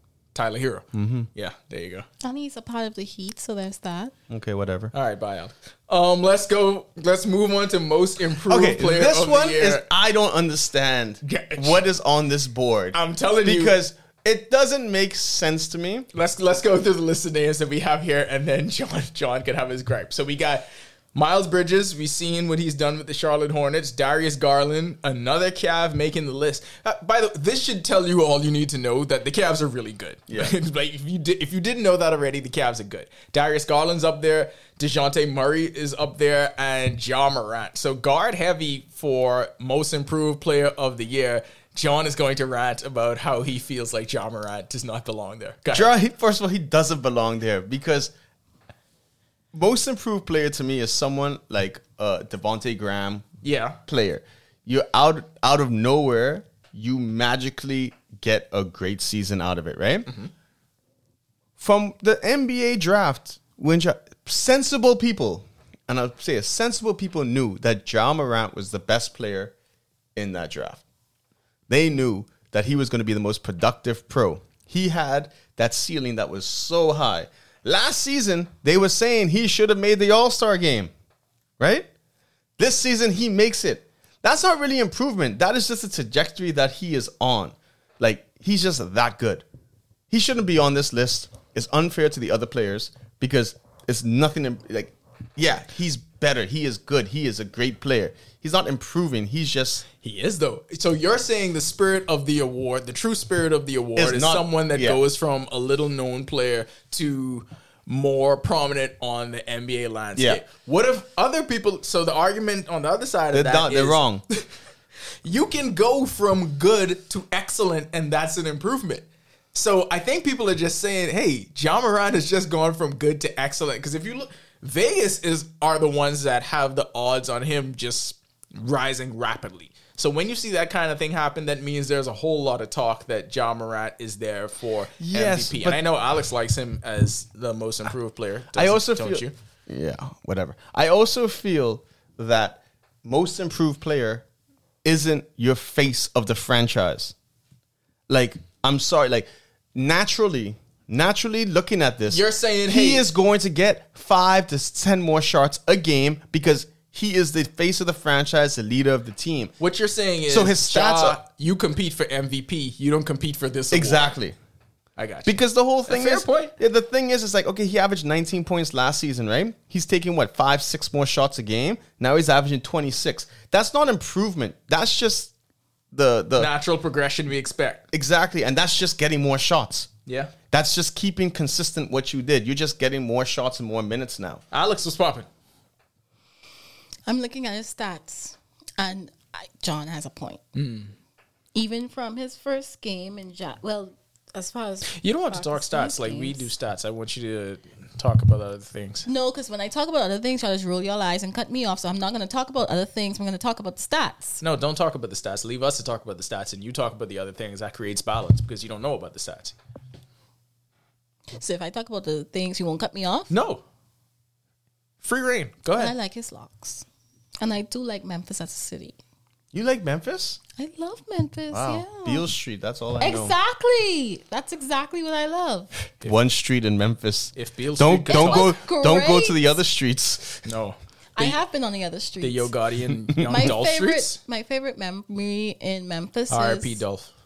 Tyler Hero. Mm-hmm. Yeah, there you go. Danny's a part of the Heat, so there's that. Okay, whatever. All right, bye out. Um, let's go. Let's move on to most improved Okay, player. this of one the year. is I don't understand Yeah, it's- what is on this board. I'm telling you. because it doesn't make sense to me. Let's let's go through the list of names that we have here, and then John John can have his gripe. So we got Miles Bridges. We've seen what he's done with the Charlotte Hornets. Darius Garland, another Cav making the list. Uh, by the this should tell you all you need to know that the Cavs are really good. Yeah. like if you did, if you didn't know that already, the Cavs are good. Darius Garland's up there. Dejounte Murray is up there, and Ja Morant. So guard heavy for most improved player of the year. John is going to rant about how he feels like Ja Morant does not belong there. Go ahead. Gerard, he, first of all, he doesn't belong there because most improved player to me is someone like uh, Devonte Graham, Yeah. player. You're out out of nowhere. You magically get a great season out of it, right? From the NBA draft, when Ja- sensible people, and I'll say it, sensible people knew that Ja Morant was the best player in that draft. They knew that he was going to be the most productive pro. He had that ceiling that was so high. Last season, they were saying he should have made the All Star game, right? This season, he makes it. That's not really improvement. That is just a trajectory that he is on. Like, he's just that good. He shouldn't be on this list. It's unfair to the other players because it's nothing. to- Like, yeah, he's better. He is good. He is a great player. He's not improving. He's just He is though. So you're saying the spirit of the award, the true spirit of the award Is is, not- someone that yeah. goes from a little known player to more prominent on the NBA landscape. Yeah. What if other people so the argument on the other side of they're, that not, they're is wrong. you can go from good to excellent and that's an improvement. So I think people are just saying, hey, John Moran has just gone from good to excellent. Because if you look Vegas is are the ones that have the odds on him just rising rapidly. So when you see that kind of thing happen, that means there's a whole lot of talk that John Morant is there for Yes, MVP. but- And I know Alex likes him as the most improved player. I doesn't- also don't feel, you? yeah, whatever. I also feel that most improved player isn't your face of the franchise. Like, I'm sorry, like naturally, naturally looking at this, You're saying, he hey- is going to get five to ten more shots a game because he is the face of the franchise, the leader of the team. What you're saying is So his stats Ja, are- you compete for MVP, you don't compete for this award. Exactly. I got you. Because the whole thing fair is, point. Yeah, the thing is, it's like okay, he averaged 19 points last season, right? He's taking what five, six more shots a game. Now he's averaging 26. That's not improvement. That's just the the natural progression we expect. exactly, and that's just getting more shots. Yeah. That's just keeping consistent what you did. You're just getting more shots and more minutes now. Alex was popping. I'm looking at his stats, and Hmm. I, John has a point. Even from his first game in ja- well, as far as You don't have to talk Pakistan stats like we games. do stats. I want you to talk about other things. No, because when I talk about other things, y'all just roll your eyes and cut me off. So I'm not going to talk about other things. I'm going to talk about the stats. No, don't talk about the stats. Leave us to talk about the stats, and you talk about the other things. That creates balance because you don't know about the stats. So if I talk about the things, you won't cut me off. No. Free reign. Go I ahead. like his locks, and I do like Memphis as a city. You like Memphis? I love Memphis. Wow. Yeah. Beale Street. That's all I know. Exactly. That's exactly what I love. One street in Memphis. If Beale don't Street don't go goes- It was don't go to great. the other streets. No. I have been on the other streets. The Yogadian Young my Dolph favorite, Streets. my favorite memory in Memphis R.I.P. is Dolph.